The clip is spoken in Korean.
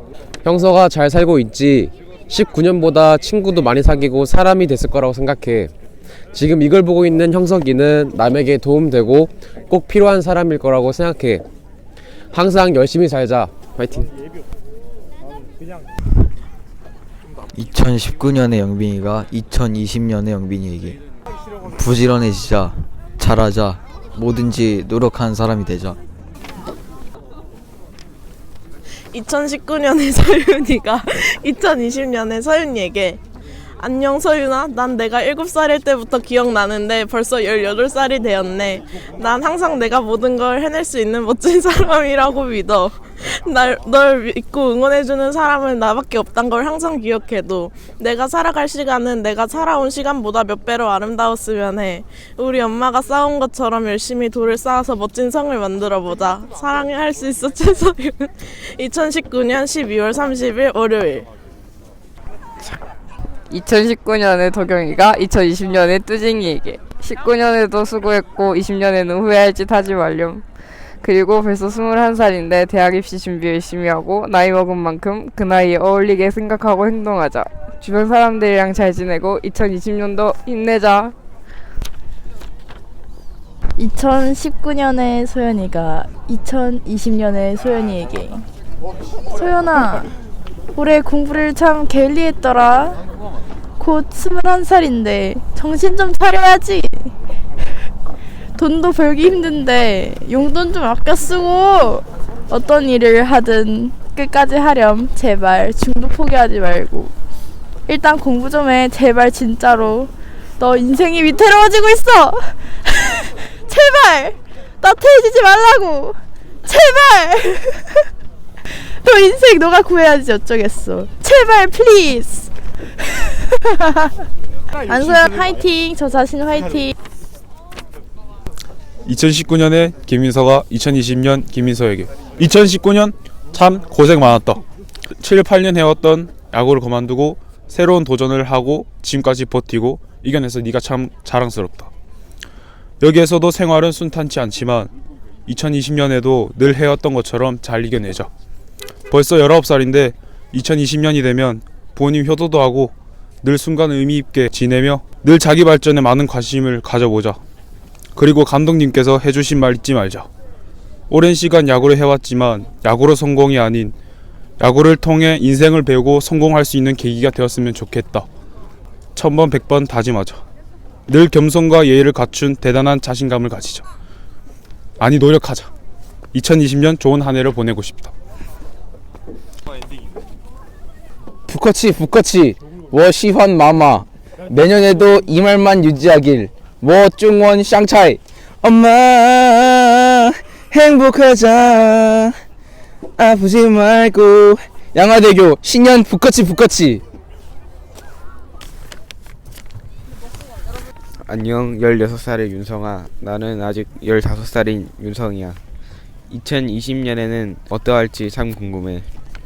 형서가 잘 살고 있지. 19년보다 친구도 많이 사귀고 사람이 됐을 거라고 생각해. 지금 이걸 보고 있는 형석이는 남에게 도움되고 꼭 필요한 사람일 거라고 생각해. 항상 열심히 살자. 파이팅. 2019년의 영빈이가 2020년의 영빈이에게 부지런해지자 잘하자 뭐든지 노력하는 사람이 되자 2019년에 서윤이가 2020년에 서윤이에게 안녕 서윤아. 난 내가 7살일 때부터 기억나는데 벌써 18살이 되었네. 난 항상 내가 모든 걸 해낼 수 있는 멋진 사람이라고 믿어 날, 널 믿고 응원해주는 사람은 나밖에 없단 걸 항상 기억해도 내가 살아갈 시간은 내가 살아온 시간보다 몇 배로 아름다웠으면 해. 우리 엄마가 쌓은 것처럼 열심히 돌을 쌓아서 멋진 성을 만들어 보자. 사랑해 할수 있어 최서윤 2019년 12월 30일 월요일. 2019년에 도경이가 2020년에 뚜징이에게 19년에도 수고했고 20년에는 후회할 짓 하지 말렴. 그리고 벌써 21살인데 대학 입시 준비 열심히 하고 나이 먹은 만큼 그 나이에 어울리게 생각하고 행동하자. 주변 사람들이랑 잘 지내고 2020년도 힘내자. 2019년의 소연이가 2020년의 소연이에게 소연아 올해 공부를 참 게을리했더라 곧 21살인데 정신 좀 차려야지 돈도 벌기 힘든데 용돈 좀 아껴 쓰고 어떤 일을 하든 끝까지 하렴. 제발 중도 포기하지 말고. 일단 공부 좀 해. 제발 진짜로. 너 인생이 위태로워지고 있어. 제발 나태해지지 말라고. 제발. 너 인생 너가 구해야지 어쩌겠어. 제발 플리즈 안소연 화이팅. 저 자신 화이팅 2019년에 김민서가 2020년 김민서에게 2019년 참 고생 많았다. 7, 8년 해왔던 야구를 그만두고 새로운 도전을 하고 지금까지 버티고 이겨내서 네가 참 자랑스럽다. 여기에서도 생활은 순탄치 않지만 2020년에도 늘 해왔던 것처럼 잘 이겨내자. 벌써 19살인데 2020년이 되면 부모님 효도도 하고 늘 순간 의미 있게 지내며 늘 자기 발전에 많은 관심을 가져보자. 그리고 감독님께서 해주신 말 잊지 말자. 오랜 시간 야구를 해왔지만 야구로 성공이 아닌 야구를 통해 인생을 배우고 성공할 수 있는 계기가 되었으면 좋겠다. 천번 백번 다짐하자. 늘 겸손과 예의를 갖춘 대단한 자신감을 가지자. 많이 노력하자. 2020년 좋은 한 해를 보내고 싶다. 부커치 부커치 워 시환 마마 내년에도 이 말만 유지하길 워 중원 샹차이. 엄마 행복하자. 아프지 말고. 양화대교 신년 부커치 부커치. 안녕 16살의 윤성아. 나는 아직 15살인 윤성이야. 2020년에는 어떠할지 참 궁금해